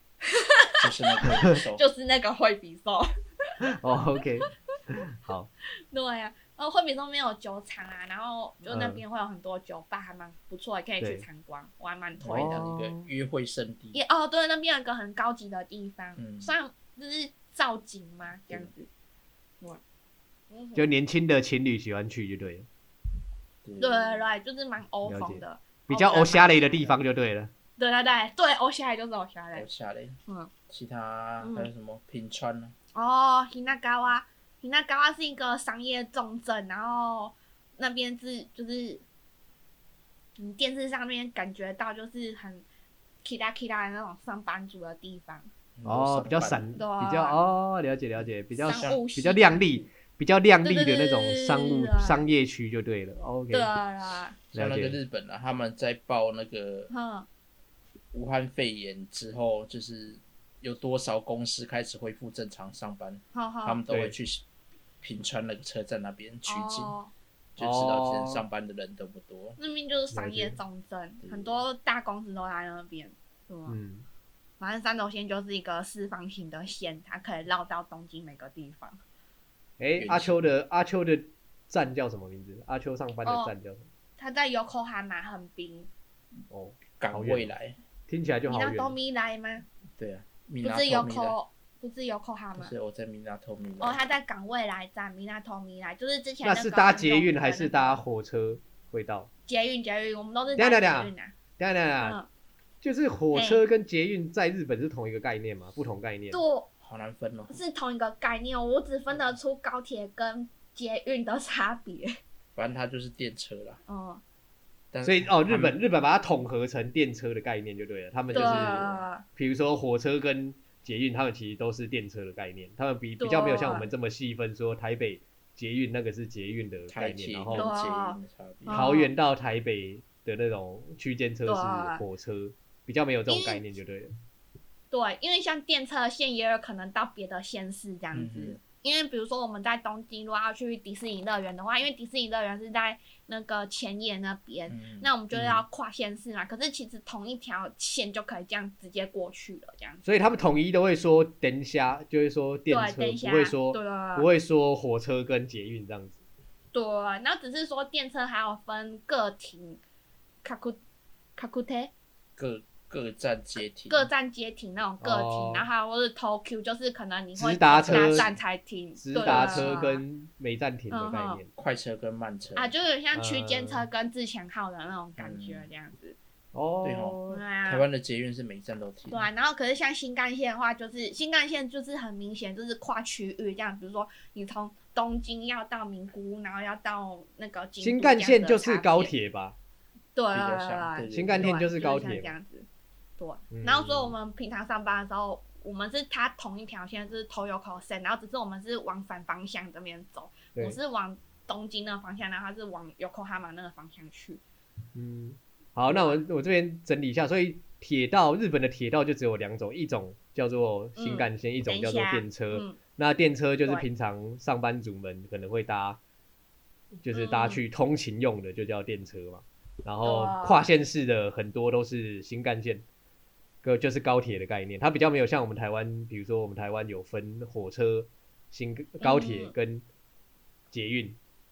就是那个惠比寿就是那个惠比寿。哦，OK，好，对啊，呃，惠比寿那边有酒厂啊，然后就那边会有很多酒吧，还蛮不错的，可以对去参观，我还蛮推会的。哦的一个约会圣地。也哦，对，那边有一个很高级的地方，嗯算就是造景嘛，这样子。对，嗯就年轻的情侣喜欢去就对了，对对对对，就是蛮欧了解风的。比较哦对欧虾雷的地方就对了。对对对对，欧下来就是欧下来还有。下嘞，嗯，其他嗯还有什么平川啊呢？哦，Hinagawa Hinagawa 是一个商业重镇，然后那边是就是你电视上面感觉到就是很 kita kita 的那种上班族的地方，哦，比较闪，比对啊较哦，了解了解，比较商务系比较亮丽，比较亮丽对的对那对种对对商务对啊商业区就对了。OK，对啊啦，像那个了解日本啊，他们在报那个嗯哼，武汉肺炎之后，就是有多少公司开始恢复正常上班，好好，他们都会对去平川那个车站那边取景，哦，就知道今哦天上班的人都不多。那边就是商业重镇，很多大公司都在那边，对吗？嗯，反正三轴线就是一个四方形的线，它可以绕到东京每个地方。哎，阿秋的阿秋的站叫什么名字？阿秋上班的哦站叫什么？它在 Yokohama 横滨，哦，港未来，听起来就你好到远。东米来吗？对啊，米不纳是托有米莱，口，不是有口哈不吗？是我在米纳托米莱。哦，他在港未来站，米纳头米来，就是之前那个是搭很有捷名运的还那是个搭火车会到？捷运？捷运，我们都是等搭一下等一下捷运啊。当然啦，嗯，哎就是火车跟捷运在日本是同一个概念嘛，不同概念。坐好难分哦。是同一个概念，我只分得出高铁跟捷运的差别。反正它就是电车啦。 嗯，但所以哦，他们日本日本把它统合成电车的概念就对了，他们就对，是比如说火车跟捷运，他们其实都是电车的概念，他们比比较没有像我们这么细分说台北捷运那个是捷运的概台气念，然跟后哦对捷啊运的差别嗯桃园到台北的那种区间车对是啊火车，比较没有这种概念就对了。对，因为像电车线也有可能到别的县市这样子。嗯哼因为比如说我们在东京，如果要去迪士尼乐园的话，因为迪士尼乐园是在那个千叶那边，嗯那我们就要跨县市嘛。可是其实同一条线就可以这样直接过去了，这样子。所以他们统一都会说等一下，就会说电对，车，等一下，不会说对啊不会说火车跟捷运这样子。对，然后只是说电车还有分各停，卡库卡库特各各站阶梯，各站接停那种各停，哦然后还有或是 Tokyo，就是可能你会直达停车哪站才停，直对达啊车跟没站停的嗯概哼念。快车跟慢车啊，就有点像区间车嗯跟自强号的那种感觉嗯这样子，对哦哦，对台啊。湾的捷运是每站都停对，啊，然后可是像新干线的话，就是新干线就是很明显就是跨区域这样，比如说你从东京要到名古屋，然后要到那个京都新干线这样子的就是差高别，铁吧？对比较对像对对对新干线对就是高像铁这嘛。样子。对，啊嗯然后所以我们平常上班的时候，我们是它同一条线，就是 Toyoko 线，然后只是我们是往反方向这边走，对我是往东京那个方向，然后它是往 Yokohama 那个方向去。嗯，好，那我我这边整理一下，所以铁道日本的铁道就只有两种，一种叫做新干线，一种叫做电车。嗯，那电车就是对平常上班族们可能会搭，就是嗯搭去通勤用的，就叫电车嘛。然后对啊跨县市的很多都是新干线，个就是高铁的概念，它比较没有像我们台湾，比如说我们台湾有分火车、新高铁嗯啊跟捷运。